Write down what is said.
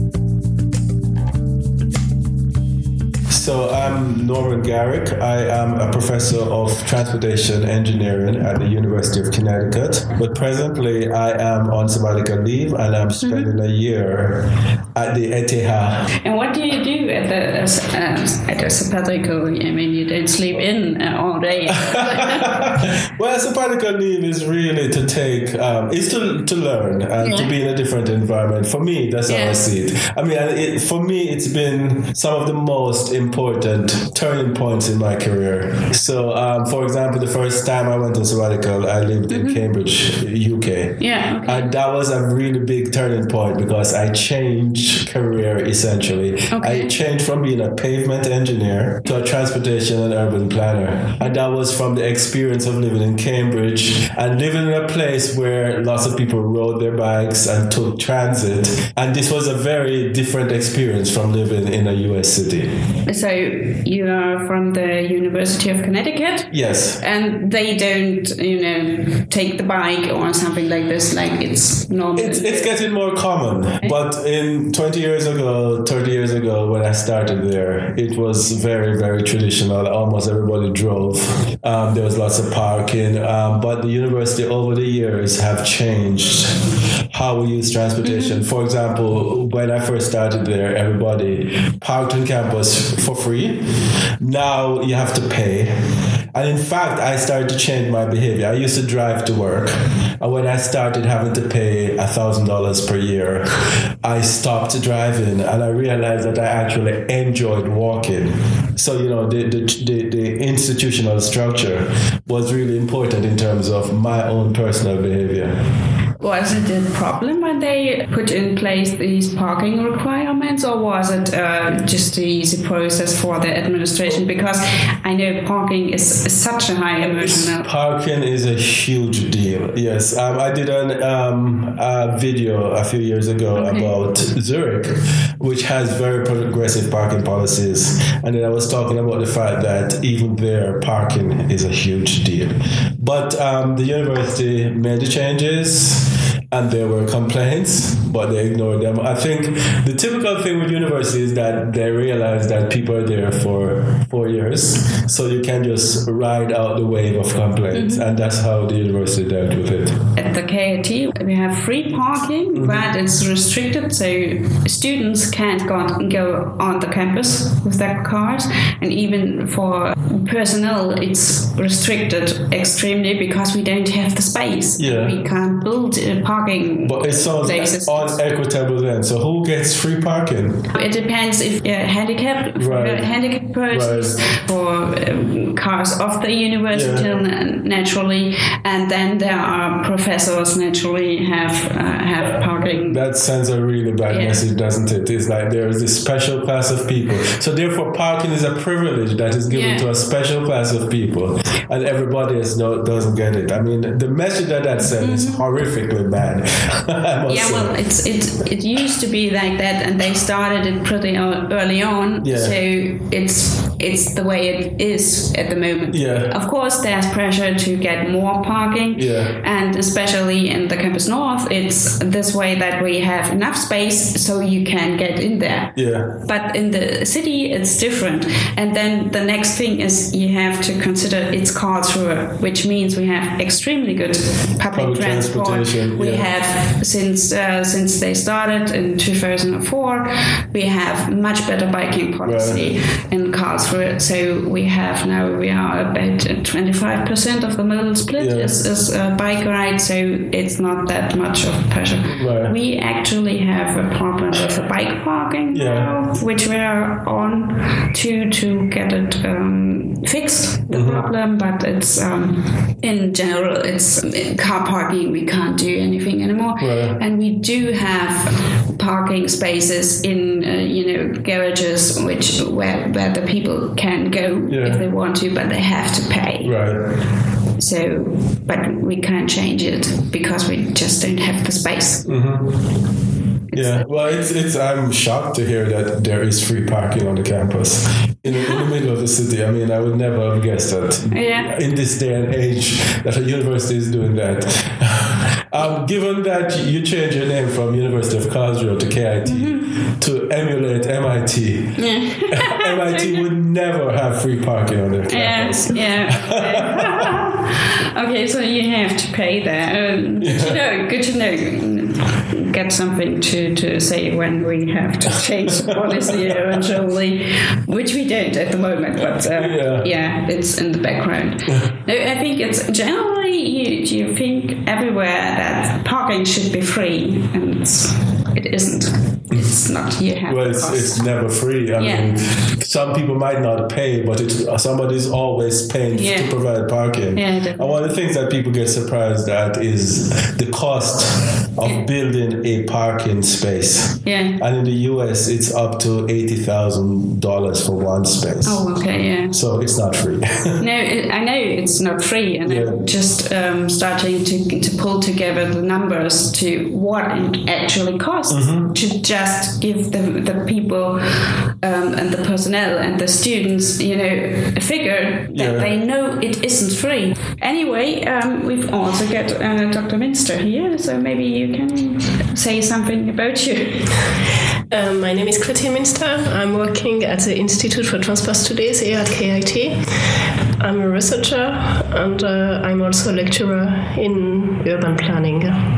So I'm Norman Garrick. I am a professor of transportation engineering at the University of Connecticut. But presently I am on sabbatical leave and I'm spending mm-hmm. a year at the ETH. And what do you do at the uh, at the sabbatical? I mean, you don't sleep in uh, all day. well, sabbatical leave is really to take um, is to to learn and yeah. to be in a different environment. For me, that's yeah. how I see it. I mean, it, for me, it's been some of the most important important turning points in my career. So, um, for example, the first time I went to sabbatical, I lived mm-hmm. in Cambridge, UK. Yeah. Okay. And that was a really big turning point because I changed career essentially. Okay. I changed from being a pavement engineer to a transportation and urban planner. And that was from the experience of living in Cambridge and living in a place where lots of people rode their bikes and took transit. And this was a very different experience from living in a US city. So so you are from the University of Connecticut. Yes. And they don't, you know, take the bike or something like this. Like it's normal. It's, it's getting more common. But in 20 years ago, 30 years ago, when I started there, it was very, very traditional. Almost everybody drove. Um, there was lots of parking. Um, but the university over the years have changed how we use transportation. Mm-hmm. For example, when I first started there, everybody parked on campus for free. Now you have to pay. And in fact, I started to change my behavior. I used to drive to work. And when I started having to pay $1,000 per year, I stopped driving and I realized that I actually enjoyed walking. So, you know, the, the, the, the institutional structure was really important in terms of my own personal behavior. Was it a problem when they put in place these parking requirements, or was it uh, just an easy process for the administration? Because I know parking is such a high emotional. Parking is a huge deal. Yes, um, I did an, um, a video a few years ago okay. about Zurich, which has very progressive parking policies, and then I was talking about the fact that even there, parking is a huge deal. But um, the university made the changes and there were complaints, but they ignored them. I think the typical thing with universities is that they realize that people are there for four years, so you can just ride out the wave of complaints, mm-hmm. and that's how the university dealt with it. At the KIT, we have free parking, mm-hmm. but it's restricted, so students can't go, go on the campus with their cars, and even for personnel, it's restricted extremely because we don't have the space. Yeah. We can't build a park parking. But it's sounds places. unequitable then. So who gets free parking? It depends if you're handicapped, right. handicapped persons right. or um, cars of the university yeah. naturally, and then there are professors naturally have uh, have parking. That sends a really bad yeah. message, doesn't it? It's like there is this special class of people. So therefore, parking is a privilege that is given yeah. to a special class of people, and everybody else no, doesn't get it. I mean, the message that that sends mm-hmm. is horrifically bad bad. yeah, well, it's it it used to be like that, and they started it pretty early on. Yeah. So it's it's the way it is at the moment. Yeah. Of course, there's pressure to get more parking. Yeah. And especially in the campus north, it's this way that we have enough space so you can get in there. Yeah. But in the city, it's different. And then the next thing is you have to consider its culture, which means we have extremely good public, public transport. We have since uh, since they started in 2004, we have much better biking policy right. in Karlsruhe. So we have now we are about 25% of the modal split yeah. is, is bike ride, so it's not that much of pressure. Right. We actually have a problem with the bike parking yeah. now, which we are on to to get it um, fixed the mm-hmm. problem, but it's um, in general it's in car parking we can't do anything anything anymore. Right. And we do have parking spaces in uh, you know garages which where where the people can go yeah. if they want to, but they have to pay. Right. So, but we can't change it because we just don't have the space. Mm-hmm. yeah. Well, it's it's. I'm shocked to hear that there is free parking on the campus in, the, in the middle of the city. I mean, I would never have guessed that. Yeah. In this day and age, that a university is doing that. um, given that you change your name from University of Karlsruhe to KIT mm-hmm. to emulate MIT, yeah. MIT would never have free parking on their campus. Yeah. yeah. okay, so you have to pay there. Um, yeah. You know, good to know. Get something to, to say when we have to change the policy eventually, which we don't at the moment, but uh, yeah. yeah. it's in the background. no, I think it's generally you, you think everywhere that parking should be free, and it isn't. It's not. You have well it's, it's never free. I yeah. mean some people might not pay but it's somebody's always paying yeah. to provide parking. Yeah, definitely. and one of the things that people get surprised at is the cost of yeah. building a parking space. Yeah. And in the us it's up to $80000 for one space. Oh okay yeah. So it's not free. No i know it's not free and i'm just um, starting to, to pull together the numbers to what it actually costs mm-hmm. to just just give the, the people um, and the personnel and the students, you know, a figure that yeah. they know it isn't free. Anyway, um, we've also got uh, Dr. Minster here, so maybe you can say something about you. Um, my name is Clotilde Minster. I'm working at the Institute for Transport Studies here at KIT. I'm a researcher and uh, I'm also a lecturer in urban planning.